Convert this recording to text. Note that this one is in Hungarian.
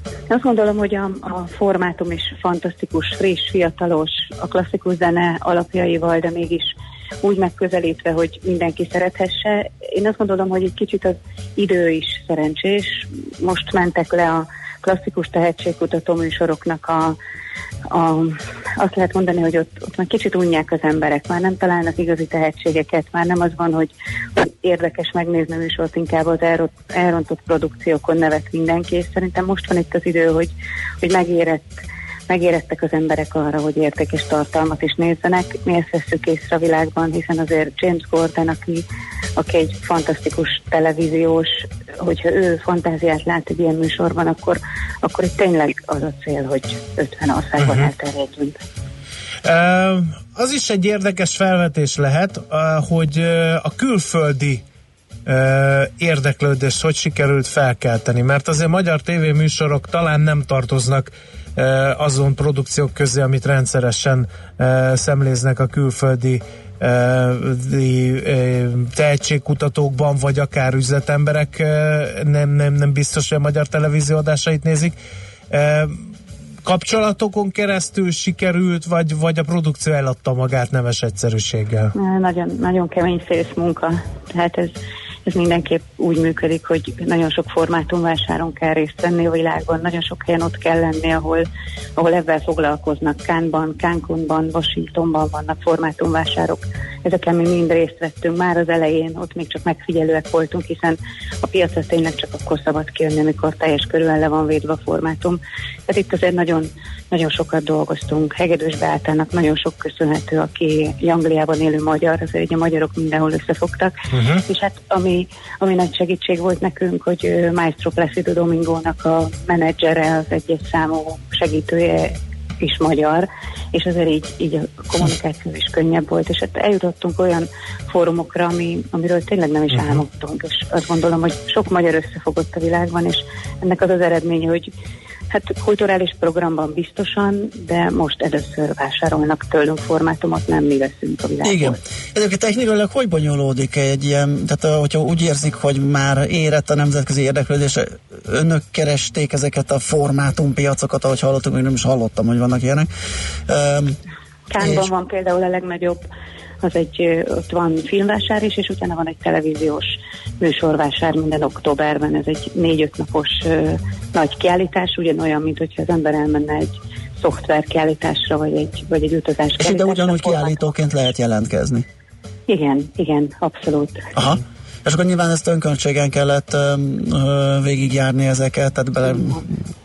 Azt gondolom, hogy a, a formátum is fantasztikus, friss, fiatalos, a klasszikus zene alapjaival, de mégis úgy megközelítve, hogy mindenki szerethesse. Én azt gondolom, hogy egy kicsit az idő is szerencsés. Most mentek le a klasszikus tehetségkutató műsoroknak a, a, azt lehet mondani, hogy ott, ott már kicsit unják az emberek, már nem találnak igazi tehetségeket, már nem az van, hogy, érdekes megnézni a műsort, inkább az elront, elrontott produkciókon nevet mindenki, és szerintem most van itt az idő, hogy, hogy megérett megérettek az emberek arra, hogy értékes tartalmat is nézzenek. Mi ezt veszük észre a világban, hiszen azért James Gordon, aki, aki egy fantasztikus televíziós, hogyha ő fantáziát lát egy ilyen műsorban, akkor, akkor itt tényleg az a cél, hogy 50 országban uh-huh. elterjedjünk. Az is egy érdekes felvetés lehet, ö, hogy ö, a külföldi ö, érdeklődést hogy sikerült felkelteni, mert azért magyar tévéműsorok talán nem tartoznak azon produkciók közé, amit rendszeresen ö, szemléznek a külföldi ö, tehetségkutatókban, vagy akár üzletemberek nem, nem, nem biztos, hogy a magyar televízió adásait nézik. Kapcsolatokon keresztül sikerült, vagy, vagy a produkció eladta magát nemes egyszerűséggel? Nagyon, nagyon kemény szélsz munka. Tehát ez, ez mindenképp úgy működik, hogy nagyon sok formátumvásáron kell részt venni a világon, nagyon sok helyen ott kell lenni, ahol, ahol ebben foglalkoznak. Kánban, Cancunban, Washingtonban vannak formátumvásárok. Ezeken mi mind részt vettünk már az elején, ott még csak megfigyelőek voltunk, hiszen a piacra tényleg csak akkor szabad kijönni, amikor teljes körülön le van védve a formátum. Tehát itt azért nagyon, nagyon sokat dolgoztunk. Hegedűs Beátának nagyon sok köszönhető, aki Angliában élő magyar, azért ugye a magyarok mindenhol összefogtak. Uh-huh. És hát ami, ami nagy segítség volt nekünk, hogy Maestro Placido Domingónak a menedzsere, az egyes számú segítője is magyar, és azért így, így a kommunikáció is könnyebb volt, és hát eljutottunk olyan fórumokra, ami, amiről tényleg nem is uh-huh. álmodtunk, és azt gondolom, hogy sok magyar összefogott a világban, és ennek az az eredménye, hogy Hát kulturális programban biztosan, de most először vásárolnak tőlünk formátumot, nem mi veszünk a világból. Igen. Egyébként technikailag hogy bonyolódik egy ilyen, tehát hogyha úgy érzik, hogy már érett a nemzetközi érdeklődés, önök keresték ezeket a formátumpiacokat, ahogy hallottuk, még nem is hallottam, hogy vannak ilyenek. Um, Kánban és- van például a legnagyobb, az egy, ott van filmvásár is, és utána van egy televíziós műsorvásár minden októberben. Ez egy négy-öt napos nagy kiállítás, ugyanolyan, mint hogyha az ember elmenne egy szoftver kiállításra, vagy egy, vagy egy utazás és ide ugyanúgy kiállítóként lehet jelentkezni. Igen, igen, abszolút. Aha. És akkor nyilván ezt önköltségen kellett um, ö, végigjárni ezeket, tehát bele...